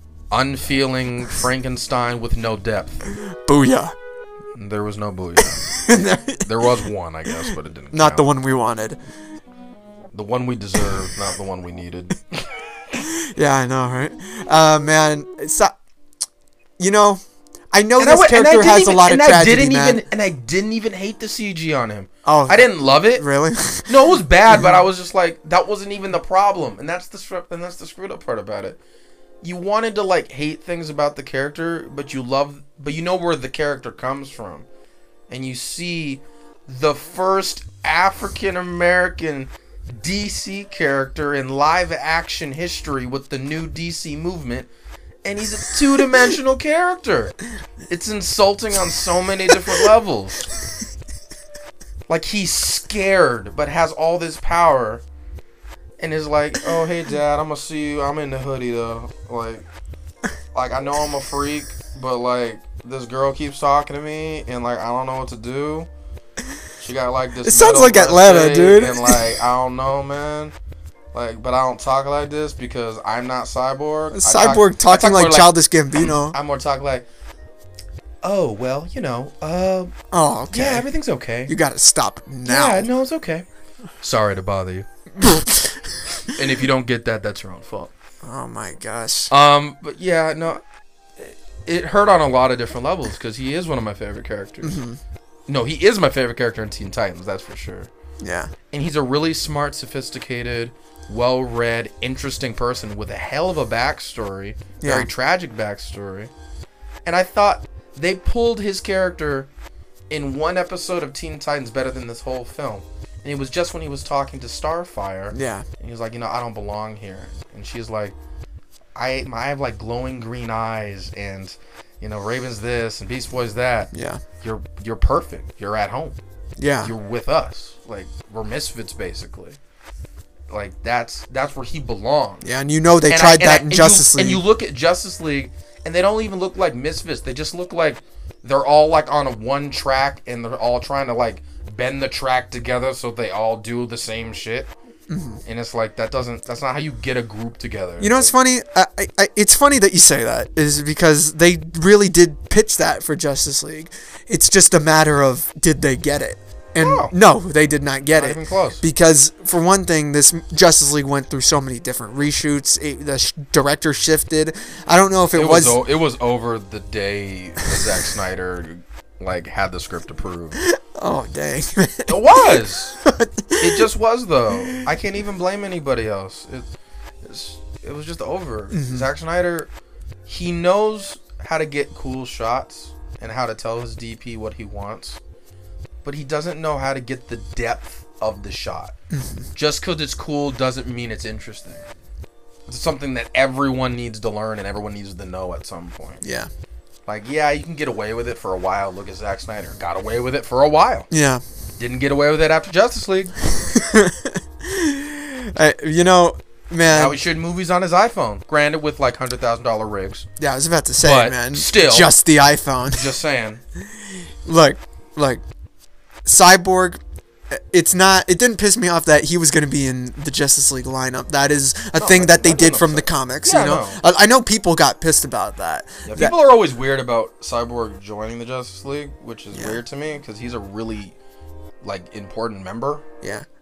Unfeeling Frankenstein with no depth. Booyah. There was no booyah. there was one, I guess, but it didn't. Not the count. one we wanted. The one we deserved, not the one we needed. Yeah, I know, right? Uh, man, so, you know, I know And I this went- and I character didn't has even- a lot of and I tragedy, didn't man. Even, and I didn't even hate the CG on him. Oh. I didn't love it. Really? No, it was bad, but I was just like, that wasn't even the problem, and that's the screw- and that's the screwed up part about it. You wanted to like hate things about the character, but you love, but you know where the character comes from, and you see the first African American DC character in live action history with the new DC movement. And he's a two-dimensional character. It's insulting on so many different levels. Like he's scared, but has all this power, and is like, "Oh, hey, Dad, I'm gonna see you. I'm in the hoodie though. Like, like I know I'm a freak, but like this girl keeps talking to me, and like I don't know what to do. She got like this. It sounds metal like Atlanta, breastplate, dude. And like I don't know, man. Like, but I don't talk like this because I'm not cyborg. I talk- Cyborg I talking talk more like Childish Gambino. I more talk like. Oh well, you know, uh, Oh, okay. yeah, everything's okay. you gotta stop now. no, it's okay. Sorry to bother you. and if you don't get that, that's your own fault. oh my gosh. Um, but yeah, no, it- it hurt on a lot of different Mm-hmm. levels because he is one of my favorite characters. No, he is my favorite character in Teen Titans, that's for sure. Yeah. and he's a really smart, sophisticated, well-read, interesting person with a hell of a backstory, Yeah. very tragic backstory. And I thought they pulled his character in one episode of Teen Titans better than this whole film. And it was just when he was talking to Starfire, Yeah. and he was like, you know, I don't belong here. And she's like, I I have like glowing green eyes, and you know, Raven's this and Beast Boy's that. Yeah. You're you're perfect. You're at home Yeah. you're with us. Like we're misfits basically. Like that's that's where he belongs. Yeah, and you know they And I- tried and I- that in and you- Justice League. And you look at Justice League, and they don't even look like misfits. They just look like they're all like on a one track, and they're all trying to like bend the track together so they all do the same shit. And it's like that doesn't. That's not how you get a group together. Mm-hmm. You know what's funny? I, I, I, it's funny that you say that is because they really did pitch that for Justice League. It's just a matter of did they get it? And No. no, they did not get Oh. Not it. even close. Because for one thing, this Justice League went through so many different reshoots. It, the sh- director shifted. I don't know if it, It was. was, o- it was over the day that Zack Snyder like had the script approved. oh dang! It was. it just was though. I can't even blame anybody else. It, it's, it was just over. Zack Snyder, he knows how to get cool shots and how to tell his DP what he wants, but he doesn't know how to get the depth of the shot. just because it's cool doesn't mean it's interesting. It's something that everyone needs to learn and everyone needs to know at some point. yeah, Like, yeah, you can get away with it for a while. Look at Zack Snyder. Got away with it for a while yeah. didn't get away with it after Justice League. I, you know, Now man. he's shooting movies on his iPhone. Granted, with like hundred thousand dollar rigs. yeah, I was about to say, But man. still. just the iPhone. Just saying. look, look, Cyborg. It's not. It didn't piss me off that he was going to be in the Justice League lineup. That is a thing that- that they that's did not from the upsetting. comics. Yeah, you know, no. I, I know people got pissed about that. Yeah, That- people are always weird about Cyborg joining the Justice League, which is Yeah. weird to me because he's a really like important member. yeah,